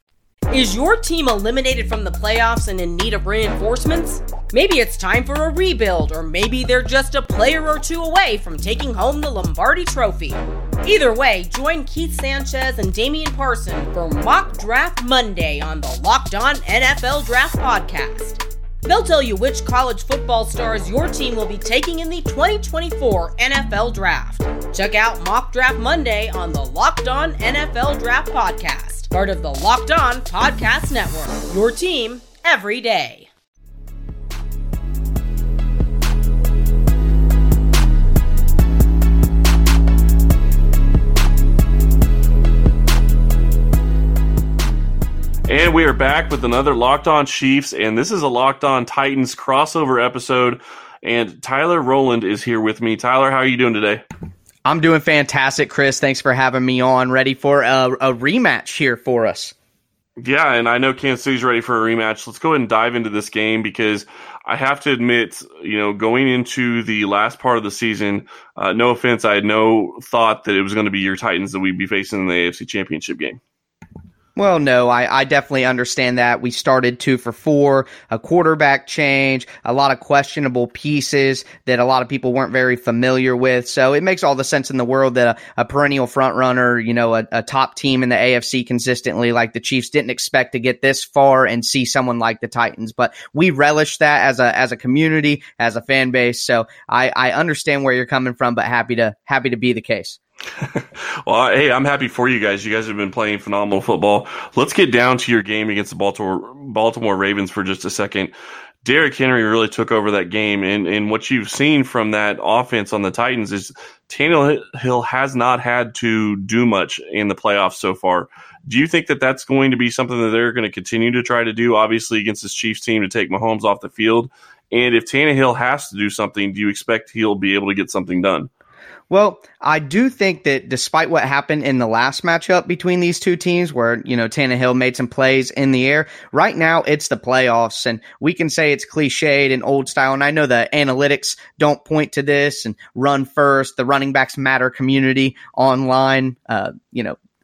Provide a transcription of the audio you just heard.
Is your team eliminated from the playoffs and in need of reinforcements? Maybe it's time for a rebuild, or maybe they're just a player or two away from taking home the Lombardi Trophy. Either way, join Keith Sanchez and Damian Parson for Mock Draft Monday on the Locked On NFL Draft Podcast. They'll tell you which college football stars your team will be taking in the 2024 NFL Draft. Check out Mock Draft Monday on the Locked On NFL Draft Podcast part of the Locked On Podcast Network. Your team every day. And we are back with another Locked On Chiefs, and this is a Locked On Titans crossover episode. And Tyler Roland is here with me. Tyler, how are you doing today? I'm doing fantastic, Chris. Thanks for having me on. Ready for a, a rematch here for us. Yeah, and I know Kansas City's ready for a rematch. Let's go ahead and dive into this game because I have to admit, you know, going into the last part of the season, uh, no offense, I had no thought that it was going to be your Titans that we'd be facing in the AFC Championship game. Well, no, I, I definitely understand that. We started two for four, a quarterback change, a lot of questionable pieces that a lot of people weren't very familiar with. So it makes all the sense in the world that a, a perennial front runner, you know, a, a, top team in the AFC consistently, like the Chiefs, didn't expect to get this far and see someone like the Titans. But we relish that as a as a community, as a fan base. So I, I understand where you're coming from, but happy to happy to be the case. well, hey, I'm happy for you guys. You guys have been playing phenomenal football. Let's get down to your game against the Baltimore Baltimore Ravens for just a second. Derrick Henry really took over that game, and, and what you've seen from that offense on the Titans is Tannehill has not had to do much in the playoffs so far. Do you think that that's going to be something that they're going to continue to try to do, obviously, against this Chiefs team to take Mahomes off the field? And if Tannehill has to do something, do you expect he'll be able to get something done? Well, I do think that despite what happened in the last matchup between these two teams, where, you know, Tannehill made some plays in the air, right now it's the playoffs and we can say it's cliched and old style. And I know the analytics don't point to this and run first, the running backs matter community online, uh, you know,